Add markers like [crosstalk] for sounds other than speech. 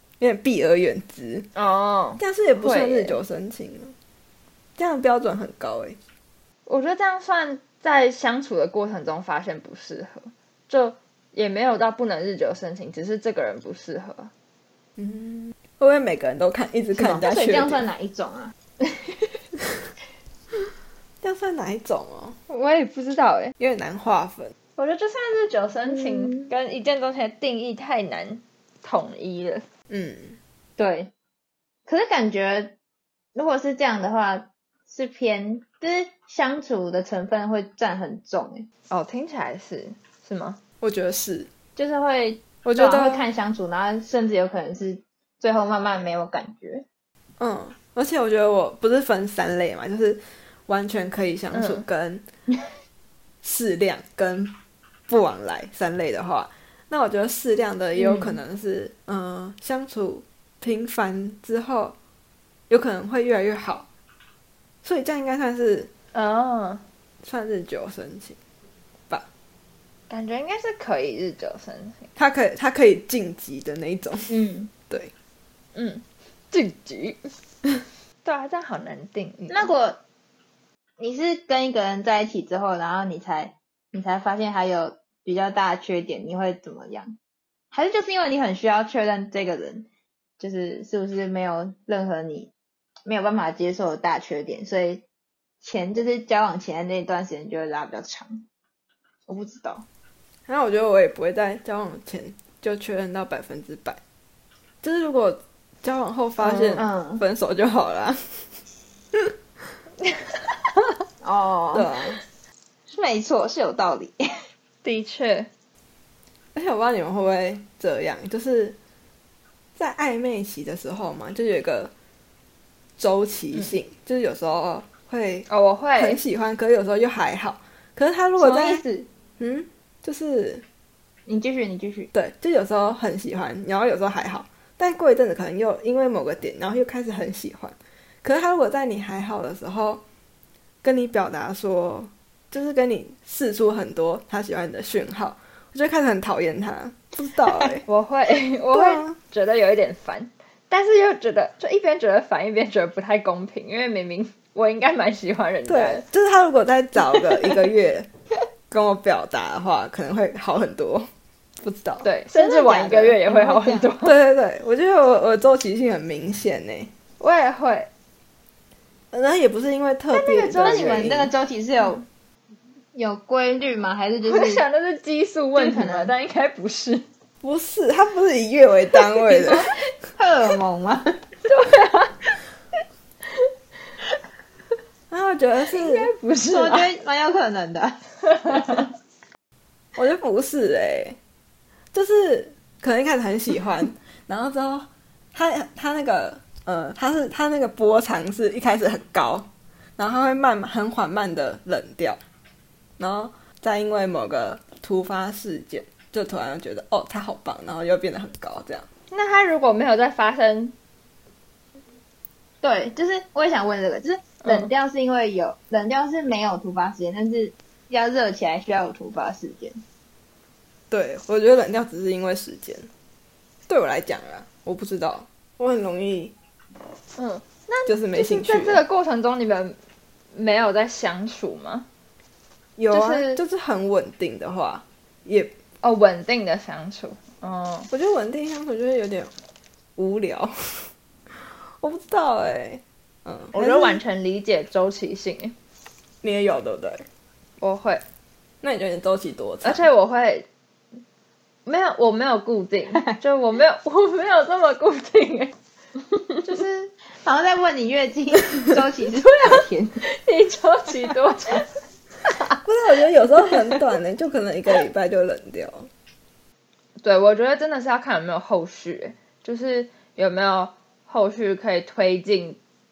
有点避而远之。哦，但是也不算会耶日久生情了，这样标准很高哎、我觉得这样算在相处的过程中发现不适合，就也没有到不能日久生情，只是这个人不适合。会不会每个人都看一直看人那家所缺以这点？样算哪一种啊？这样算哪一种哦？我也不知道哎、有点难划分。我觉得就算日久生情嗯跟一见钟情的定义太难统一了。嗯，对，可是感觉如果是这样的话，是偏就是相处的成分会占很重欸诶，哦，听起来是是吗？我觉得是，就是会我觉对啊得会看相处，然后甚至有可能是最后慢慢没有感觉。嗯，而且我觉得我不是分三类嘛，就是完全可以相处嗯跟适量跟不往来三类的话，那我觉得适量的也有可能是，嗯、相处频繁之后，有可能会越来越好，所以这样应该算是哦，算日久生情，感觉应该是可以日久生情。它可以它可以晋级的那一种， [laughs] 嗯，对，嗯，晋级。 [laughs] 对啊，这样好难定义。那如果你是跟一个人在一起之后，然后你才你才发现他有比较大的缺点，你会怎么样？还是就是因为你很需要确认这个人就是是不是没有任何你没有办法接受的大缺点，所以前就是交往前的那段时间就会拉比较长。我不知道，然后我觉得我也不会在交往前就确认到百分之百，就是如果交往后哦发现嗯，分手就好了。对哦，啊，是没错，是有道理。的确，而且我不知道你们会不会这样，就是在暧昧期的时候嘛，就有一个周期嗯性，就是有时候会哦，我哎会很喜欢，可是有时候又还好。可是他如果什么意在思？嗯，就是你继续，你继续。对，就有时候很喜欢，然后有时候还好，但过一阵子可能又因为某个点，然后又开始很喜欢。可是他如果在你还好的时候，跟你表达说，就是跟你试出很多他喜欢你的讯号，我就开始很讨厌他，不知道哎、我会，我对会啊，觉得有一点烦，但是又觉得就一边觉得烦，一边觉得不太公平，因为明明我应该蛮喜欢人家对的，，就是他如果再找个一个月跟我表达的话，可能会好很多，不知道。对，真甚的至晚一假的个月也你会会好这很样多。对对对，我觉得我我的周期性很明显呢、我也会，然后也不是因为特别的原因，那你们那个周期是有有规律吗？还是就我在是想那是激素问题就嗯可嘛，能但应该不是。不是，它不是以月为单位 [laughs] 的。荷尔蒙 [laughs] 吗？然后啊我觉得是，不是我觉啊，得蛮有可能的。我觉得不是哎、就是可能一开始很喜 [laughs] 欢，然后之后他他那个呃，他是他那个波长是一开始很高，然后他会慢很缓慢的冷掉，然后再因为某个突发事件，就突然觉得哦他好棒，然后又变得很高这样。那他如果没有再发生对，就是我也想问这个，就是冷掉是因为有、冷掉是没有突发事件，但是要热起来需要有突发事件。 [laughs] 对，我觉得冷掉只是因为时间，对我来讲啊，我不知道，我很容易嗯，就是没兴趣就了。是在这个过程中，你们没有在相处吗？有啊，就是就是很稳定的话，也哦，稳定的相处。哦，我觉得稳定相处就是有点无聊， [laughs] 我不知道哎、嗯，我觉得还完是全理解周期性，你也有对不对？我会，那你觉得你周期多长？而且我会没有，我没有固定， [laughs] 就我没有，我没有这么固定、欸，就是然后再问你月经周期是多少天？你周期多长？ [laughs] 不是，我觉得有时候很短呢、 [laughs] 就可能一个礼拜就冷掉。对，我觉得真的是要看有没有后续、欸就是有没有后续可以推进